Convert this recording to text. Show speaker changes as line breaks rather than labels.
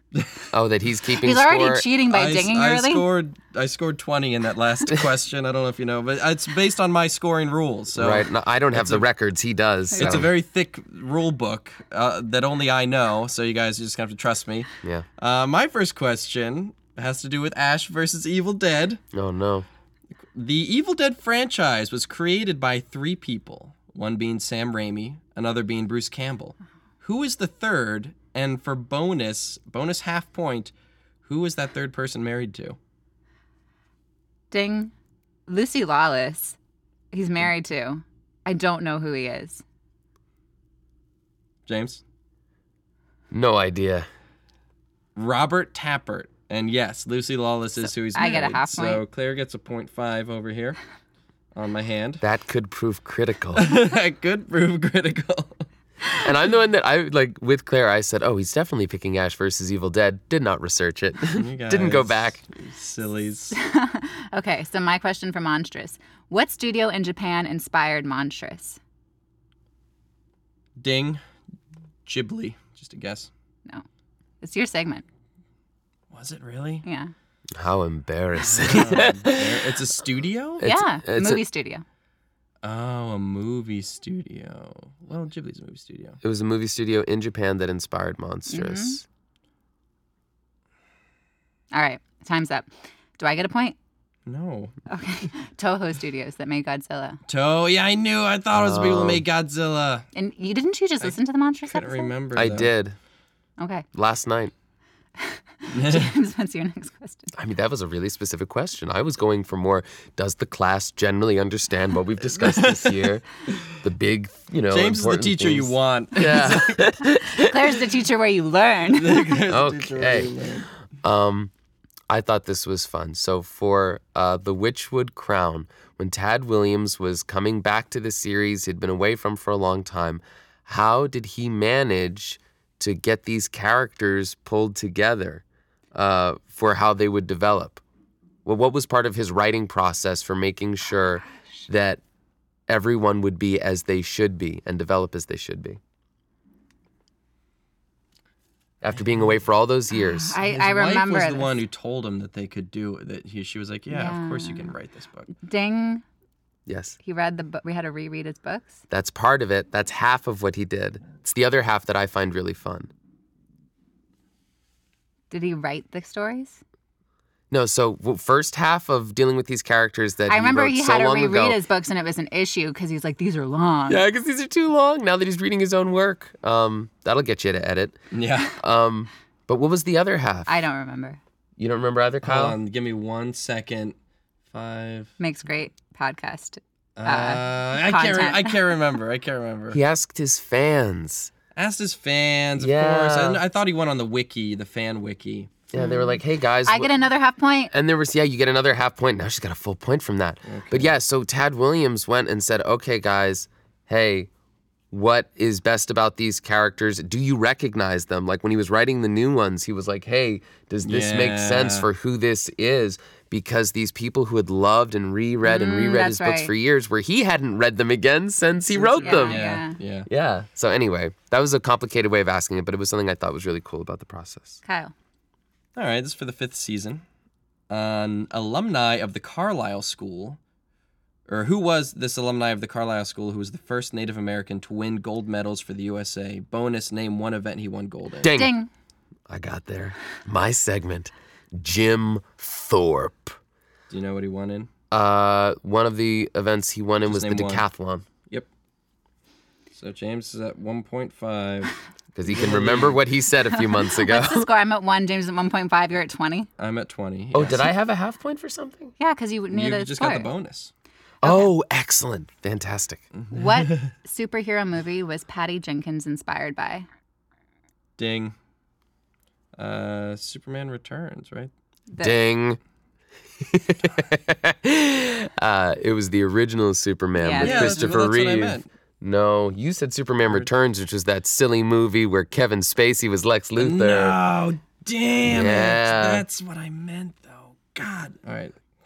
Oh, that he's keeping
He's already
score?
cheating by
I,
dinging
I
early.
scored. I scored twenty in that last question. I don't know if you know, but it's based on my scoring rules. So
Right. No, I don't have the records. He does.
It's
so,
a very thick rule book uh, that only I know, so you guys are just gonna have to trust me.
Yeah.
Uh, my first question has to do with Ash versus Evil Dead.
Oh no.
The Evil Dead franchise was created by three people, one being Sam Raimi, another being Bruce Campbell. Who is the third? And for bonus, bonus half point, who is that third person married to?
Ding. Lucy Lawless, he's married to. I don't know who he is.
James?
No idea.
Robert Tappert. And yes, Lucy Lawless is who he's
I
married.
get a half
So
point.
Claire gets a point five over here on my hand.
That could prove critical.
that could prove critical.
and I'm the one that I like with Claire. I said, "Oh, he's definitely picking Ash versus Evil Dead." Did not research it.
You
Didn't go
guys,
back.
Sillies.
Okay, so my question for Monstrous. What studio in Japan inspired Monstrous?
Ding. Ghibli. Just a guess.
No. It's your segment.
Was it really? Um,
Yeah.
How embarrassing.
There- it's a studio?
It's-
yeah.
it's a-
movie studio.
Oh, a movie studio. Well, Ghibli's a movie studio.
it was a movie studio in Japan that inspired Monstrous.
Mm-hmm.
All right. Time's up. Do I get a point?
No.
Okay. Toho Studios that made Godzilla.
Toe. Yeah, I knew. I thought it was
Oh.
people who made Godzilla.
And you didn't you just listen to the Monstrous
Couldn't
episode?
remember.
I
though.
did
Okay.
last night.
James, what's your next question?
I mean, that was a really specific question. I was going for more. Does the class generally understand what we've discussed this year? The big, you know,
James is the
important
teacher you
things.
want.
Yeah.
Claire's the teacher where you learn.
okay. Um, I thought this was fun. So for uh, the Witchwood Crown, when Tad Williams was coming back to the series he'd been away from for a long time, how did he manage to get these characters pulled together uh, for how they would develop? Well, what was part of his writing process for making
Oh,
sure that everyone would be as they should be and develop as they should be? After being away for all those years.
I,
His
I
wife
remember
was the
this.
one who told him that they could do that. He, she was like, yeah, of course you can write this book."
Ding.
Yes.
He read the book. We had to reread his books.
That's part of it. That's half of what he did. It's the other half that I find really fun.
Did he write the stories?
No, so w- first half of dealing with these characters that
I remember
wrote
he
so
had to
long
reread
ago.
his books, and it was an issue because he's like, these are long.
Yeah, because these are too long. Now that he's reading his own work, um, that'll get you to edit.
Yeah.
Um, but what was the other half?
I don't remember.
you don't remember either, Kyle?
Hold on, give me one second. Five.
Makes great podcast.
Uh, I can't. Re-
content.
I can't remember. I can't remember.
He asked his fans.
Asked his fans, of
Yeah.
course. I, I thought he went on the wiki, the fan wiki.
Yeah, they were like, "Hey guys,"
I
wh-
get another half point.
and there was yeah, you get another half point. Now she's got a full point from that. But yeah, so Tad Williams went and said, "Okay, guys, hey." What is best about these characters? Do you recognize them? Like when he was writing the new ones, he was like, hey, does this make sense
Yeah.
for who this is? Because these people who had loved and reread and
Mm,
reread
that's
his books
right.
for years, where he hadn't read them again since he wrote
yeah,
them.
Yeah. Yeah.
Yeah. So anyway, that was a complicated way of asking it, but it was something I thought was really cool about the process.
Kyle.
All right. This is for the fifth season. An alumni of the Carlisle School, or who was this alumni of the Carlisle School who was the first Native American to win gold medals for the USA? Bonus name one event he won gold in.
Dang. it.
Ding.
I got there. My segment, Jim Thorpe.
Do you know what he won in?
Uh, one of the events he won in was the
name one.
decathlon
Yep. So James is at 1.5.
because he can remember what he said a few months ago.
What's the score? I'm at one. James is at 1.5. You're at 20.
I'm at 20.
Oh,
yes.
did I have a half point for something?
Yeah, because you knew
You
the
just
score.
got the bonus.
Oh, excellent. Fantastic.
What superhero movie was Patty Jenkins inspired by?
Ding. Uh, Superman Returns, right?
The-
Ding. uh, it was the original Superman
Yeah.
with
Yeah,
that's-
Christopher
that's what I
Reeve.
meant.
No, you said Superman Returns, which was that silly movie where Kevin Spacey was Lex Luthor.
No, damn
Yeah.
it. That's what I meant, though. God. All right.